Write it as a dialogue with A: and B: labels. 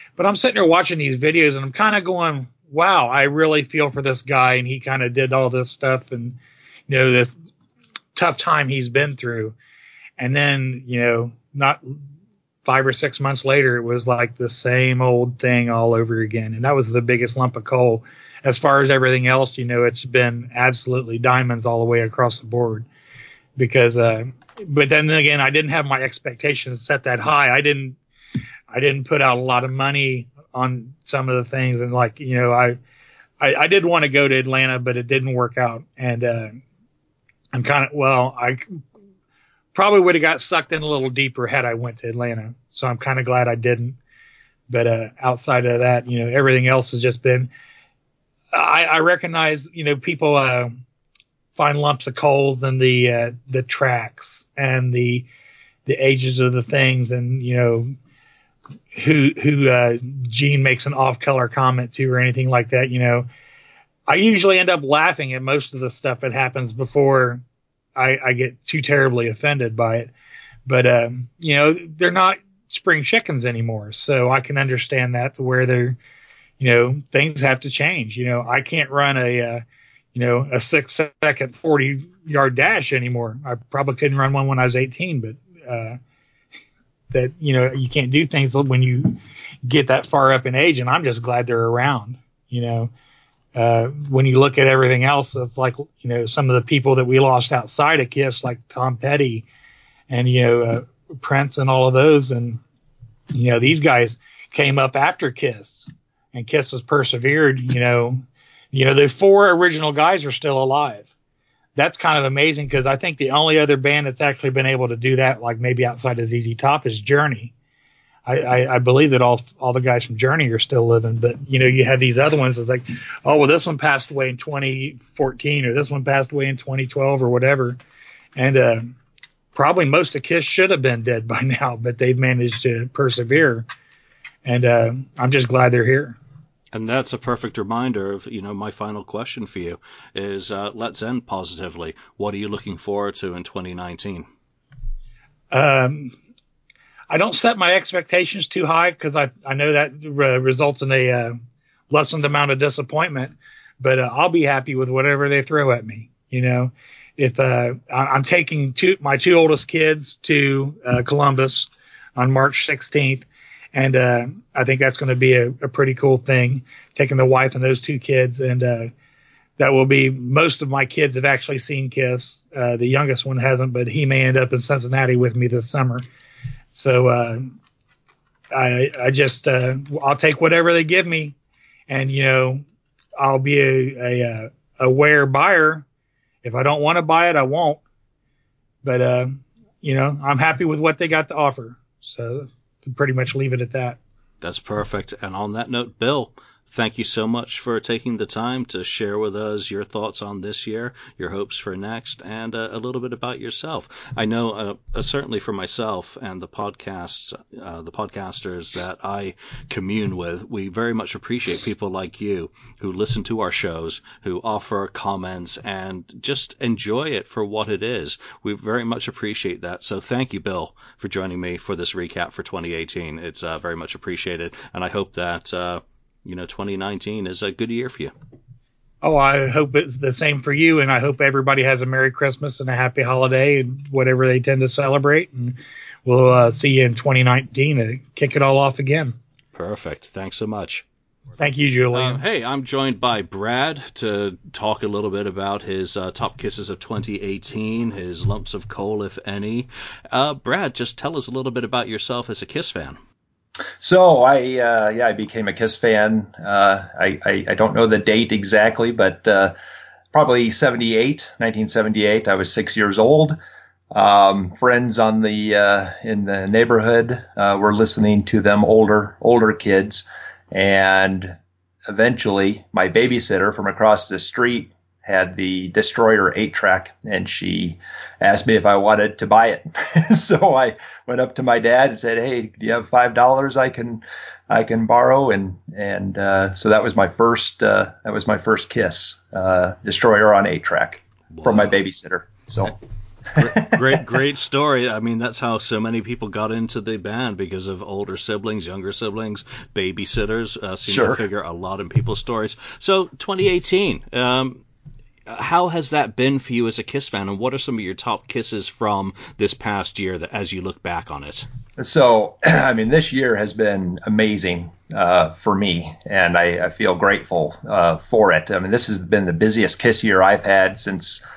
A: But I'm sitting there watching these videos, and I'm kind of going, "Wow, I really feel for this guy." And he kind of did all this stuff, and you know, this tough time he's been through. And then, you know, not five or six months later, it was like the same old thing all over again. And that was the biggest lump of coal. As far as everything else, you know, it's been absolutely diamonds all the way across the board. Because, uh, but then again, I didn't have my expectations set that high. I didn't, I didn't put out a lot of money on some of the things. And like, you know, I, I, I did want to go to Atlanta, but it didn't work out. And, uh, I'm kind of, well, I probably would have got sucked in a little deeper had I went to Atlanta. So I'm kind of glad I didn't. But uh, outside of that, you know, everything else has just been. I, I recognize, you know, people uh, find lumps of coals in the uh, the tracks and the the ages of the things, and you know, who who uh, Gene makes an off color comment to or anything like that. You know, I usually end up laughing at most of the stuff that happens before I, I get too terribly offended by it. But um, you know, they're not spring chickens anymore, so I can understand that to where they're, you know, things have to change. You know, I can't run a, uh, you know, a six second forty yard dash anymore. I probably couldn't run one when I was eighteen, but uh, that you know, you can't do things when you get that far up in age, and I'm just glad they're around. You know, uh, when you look at everything else, it's like, you know, some of the people that we lost outside of Kiss, like Tom Petty and, you know, uh, Prince and all of those. And, you know, these guys came up after Kiss and Kiss has persevered, you know, you know, the four original guys are still alive. That's kind of amazing because I think the only other band that's actually been able to do that, like maybe outside of ZZ Top, is Journey. I, I, I, believe that all all the guys from Journey are still living, but you know you have these other ones. It's like, oh well, this one passed away in 2014, or this one passed away in 2012, or whatever, and uh, probably most of Kiss should have been dead by now, but they've managed to persevere, and uh, I'm just glad they're here.
B: And that's a perfect reminder of, you know, my final question for you is uh, let's end positively. What are you looking forward to in 2019?
A: Um, I don't set my expectations too high because I, I know that re- results in a uh, lessened amount of disappointment. But uh, I'll be happy with whatever they throw at me. You know, if uh, I'm taking two my two oldest kids to uh, Columbus on March 16th, and uh, I think that's going to be a, a, pretty cool thing. Taking the wife and those two kids, and uh, that will be most of my kids have actually seen Kiss. The youngest one hasn't, but he may end up in Cincinnati with me this summer. So uh, I I just uh, I'll take whatever they give me, and you know I'll be a a, a aware buyer. If I don't want to buy it, I won't. But uh, you know I'm happy with what they got to offer. So pretty much leave it at that.
B: That's perfect. And on that note, Bill, thank you so much for taking the time to share with us your thoughts on this year, your hopes for next, and uh, a little bit about yourself. I know, uh, uh, certainly for myself and the podcasts, uh, the podcasters that I commune with, we very much appreciate people like you who listen to our shows, who offer comments, and just enjoy it for what it is. We very much appreciate that. So thank you, Bill, for joining me for this recap for 2018. It's uh, very much appreciated, and I hope that uh, you know 2019 is a good year for you.
A: Oh, I hope it's the same for you, and I hope everybody has a Merry Christmas and a Happy Holiday and whatever they tend to celebrate. And we'll uh, see you in 2019 to kick it all off again.
B: Perfect. Thanks so much.
A: Thank you, Julian.
B: Um, hey, I'm joined by Brad to talk a little bit about his uh, top kisses of 2018, his lumps of coal, if any. Uh, Brad, just tell us a little bit about yourself as a Kiss fan.
C: So I uh, yeah I became a Kiss fan. Uh, I, I, I don't know the date exactly, but uh, probably 78, 1978. I was six years old. Um, friends on the uh, in the neighborhood uh, were listening to them older older kids, and eventually my babysitter from across the street had the Destroyer 8 track, and she asked me if I wanted to buy it. so I went up to my dad and said, "Hey, do you have five dollars I can I can borrow?" And and uh, so that was my first uh, that was my first kiss, uh, Destroyer on 8 track wow. from my babysitter. So
B: great, great story. I mean, that's how so many people got into the band because of older siblings, younger siblings, babysitters. Uh, seem sure. to figure a lot in people's stories. So, 2018. Um, how has that been for you as a Kiss fan, and what are some of your top kisses from this past year that, as you look back on it?
C: So, I mean, this year has been amazing uh, for me, and I, I feel grateful uh, for it. I mean, this has been the busiest Kiss year I've had since